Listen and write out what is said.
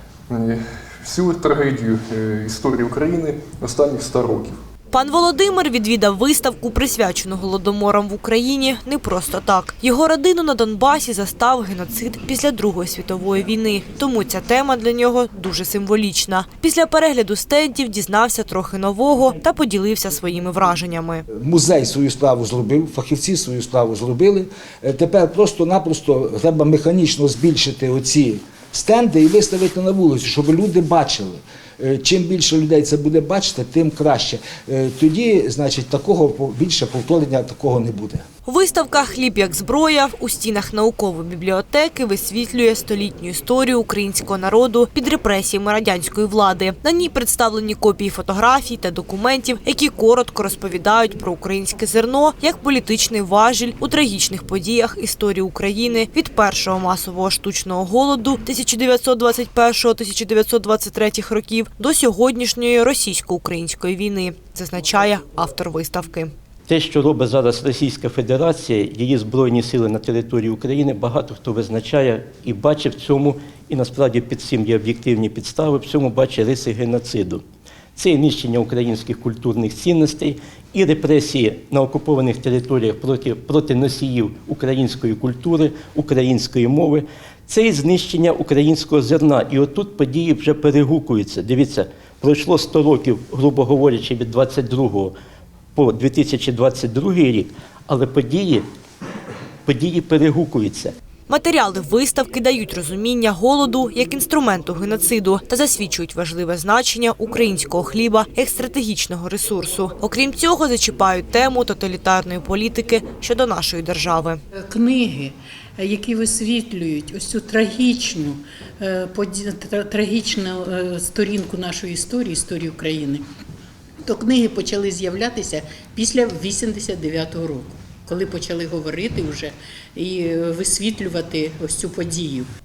е, всю трагедію історії України останніх 100 років. Пан Володимир відвідав виставку, присвячену голодоморам в Україні, не просто так. Його родину на Донбасі застав геноцид після Другої світової війни. Тому ця тема для нього дуже символічна. Після перегляду стендів дізнався трохи нового та поділився своїми враженнями. Музей свою справу зробив, фахівці свою справу зробили. Е, Тепер просто-напросто треба механічно збільшити оці стенди і виставити на вулицю, щоб люди бачили. Е, Чим більше людей це буде бачити, тим краще. Е, Тоді, значить, такого більше повторення такого не буде. Виставка Хліб як зброя у стінах наукової бібліотеки висвітлює столітню історію українського народу під репресіями радянської влади. На ній представлені копії фотографій та документів, які коротко розповідають про українське зерно як політичний важіль у трагічних подіях історії України від першого масового штучного голоду 1921-1923 років до сьогоднішньої російсько-української війни, зазначає автор виставки. Те, що робить зараз Російська Федерація, її збройні сили на території України, багато хто визначає і бачить в цьому, і насправді під цим є об'єктивні підстави, в цьому бачить риси геноциду. Це і нищення українських культурних цінностей, і репресії на окупованих територіях проти, проти носіїв української культури, української мови. Це і знищення українського зерна. І отут події вже перегукуються. Дивіться, пройшло 100 років, грубо говорячи, від 22 по 2022 рік, але події, події перегукуються. Матеріали виставки дають розуміння голоду як інструменту геноциду та засвідчують важливе значення українського хліба як стратегічного ресурсу. Окрім цього, зачіпають тему тоталітарної політики щодо нашої держави. книги, які висвітлюють ось цю трагічну, е, трагічну е, сторінку нашої історії, історії України, то книги почали з'являтися після 89-го року, коли почали говорити вже і висвітлювати ось цю подію.